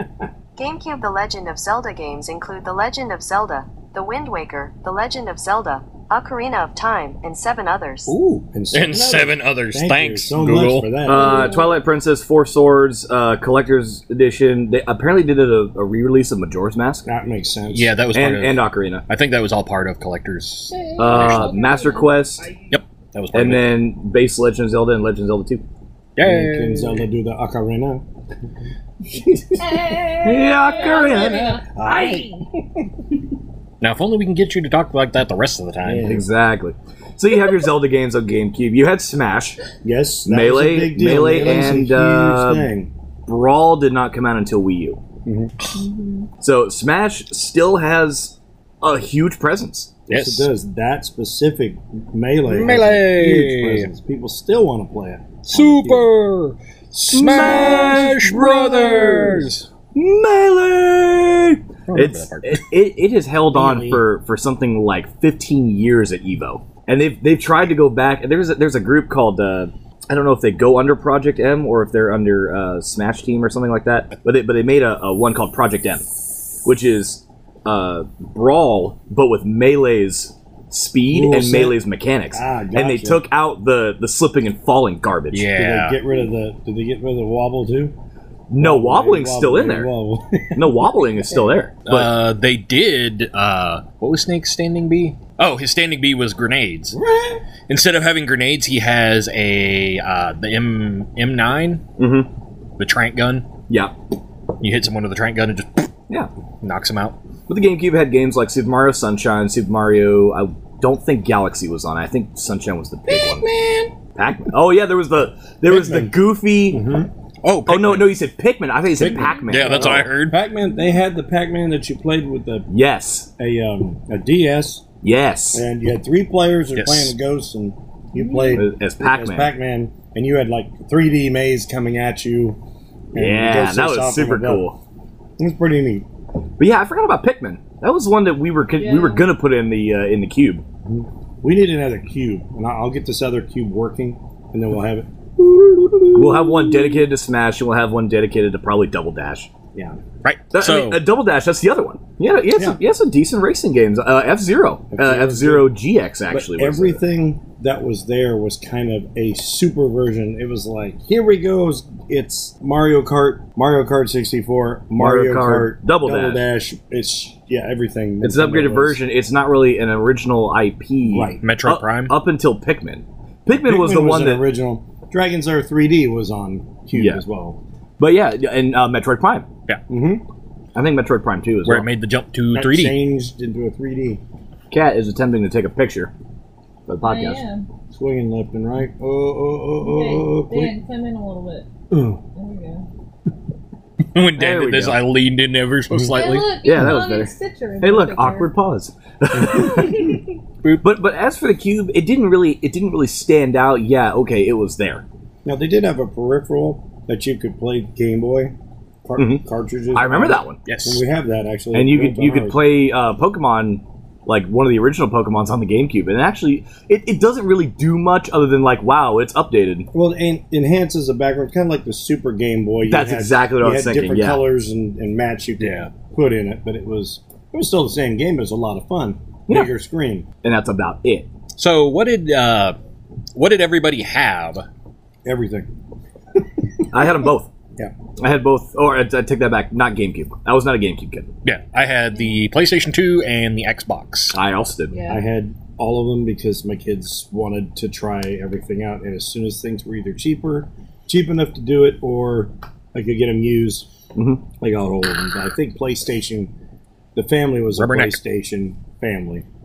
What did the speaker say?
GameCube The Legend of Zelda games include The Legend of Zelda, The Wind Waker, The Legend of Zelda, Ocarina of Time, and seven others. Ooh, and, And seven others. Thank you Thanks, so Google. much for that. Uh, Twilight Princess, Four Swords, uh, Collector's Edition. They apparently did a, a re-release of Majora's Mask that makes sense. Yeah, that was part and, of. and uh, Ocarina, I think that was all part of collectors. uh, Master Quest, Yep, that was part and of it. then base Legend of Zelda and Legend of Zelda Two. Yay. Can Zelda do the ocarina? Yeah, Ocarina. Uh, Now, if only we can get you to talk like that the rest of the time. Yeah. Exactly. So you have your Zelda games on GameCube. You had Smash. Yes, that Melee- was a big deal. Melee Melee's a and, huge uh, thing. Brawl did not come out until Wii U. Mm-hmm. So Smash still has a huge presence. Yes. Yes, it does. That specific melee, has a Melee. huge presence. People still want to play it. Super Smash Brothers. Melee. that It's part. it, it it has held on Melee. for for something like 15 years at Evo, and they've they've tried to go back. There's a, there's a group called. Uh, I don't know if they go under Project M or if they're under uh, Smash Team or something like that, but they, but they made a, a one called Project M, which is uh, Brawl but with Melee's speed Rule and set. Melee's mechanics, Ah, and they gotcha. took out the the slipping and falling garbage. Did Yeah. they get rid of the? Did they get rid of the wobble too? No wobbling's Wobble, still in wobble, there. wobble. No wobbling is still there. But uh, they did. Uh, what was Snake's standing B? Oh, his standing B was grenades. Instead of having grenades, he has a uh, the M M9, mhm. the trank gun. yeah, You hit someone with a trank gun and just yeah. knocks him out. But the GameCube had games like Super Mario Sunshine, Super Mario. I don't think Galaxy was on. it. I think Sunshine was the big one. Pac-Man. Oh yeah, there was the there was the goofy. Oh, Oh no, Pikmin. no, you said Pikmin. I thought you said Pac-Man. Yeah, that's oh. what I heard. Pac-Man. They had the Pac-Man that you played with the Yes, a um, a DS, yes. and you had three players who were Yes. playing a ghost, and you played As- as Pac-Man. as Pac-Man, and you had like 3D maze coming at you. and the yeah, ghost that was was off in super the belt. cool. It was pretty neat. But yeah, I forgot about Pikmin. That was one that we were we were Yeah. gonna put in the uh, in the cube. We need another cube, and I- I'll get this other cube working, and then we'll have it. We'll have one dedicated to Smash, and we'll have one dedicated to probably Double Dash. Yeah. Right. That, so I mean, uh, Double Dash, that's the other one. Yeah, yeah, it's, Yeah. yeah, some decent racing games. Uh, F Zero, F Zero GX But actually. was, uh, everything that was there was kind of a super version. It was like, here we go. It's Mario Kart, Mario Kart 64, Mario, Mario Kart, Kart, Double Dash. It's yeah, everything. It's an Nintendo upgraded was. version. It's not really an original IP. Right. Metro up, Prime. Up until Pikmin. Pikmin, Pikmin was the one an that. original. Dragon's Lair 3D was on cube Yeah. as well. But yeah, and uh, Metroid Prime. Yeah. Mm-hmm. I think Metroid Prime 2 is where where it made the jump to That 3D. changed into a 3D. Cat is attempting to take a picture for the I podcast. am. Swinging left and right. Oh, oh, oh, oh, oh, oh, Okay, quick. Dan, come in a little bit. Oh. There we go. when There Dan we did this, go. I leaned in ever so slightly. Hey, look, Yeah, it's that was on in better. Stitcher in Hey, that look, picture. awkward pause. but but as for the cube, it didn't really it didn't really stand out. Yeah, okay, it was there. Now, they did have a peripheral that you could play Game Boy car- Mhm. cartridges. I remember that one. yes. And we have that, actually. And you built could you on could ours. play uh, Pokemon like one of the original Pokemon's on the GameCube, and actually it, it doesn't really do much other than like wow, it's updated. Well, and enhances the background, kind of like the Super Game Boy. You That's exactly what you I was had thinking, Different yeah. colors and, and match you could Yeah. put in it, but it was it was still the same game. But it was a lot of fun. Yeah. Bigger screen. And that's about it. So what did uh, what did everybody have? Everything. I had them both. Yeah. I had both. Or I, I take that back. Not GameCube. I was not a GameCube kid. Yeah, I had the PlayStation 2 and the Xbox. I also did. Yeah. I had all of them because my kids wanted to try everything out, and as soon as things were either cheaper, cheap enough to do it, or I could get them used, Mhm. I got hold of them. But I think PlayStation. The family was a Rubberneck. PlayStation family.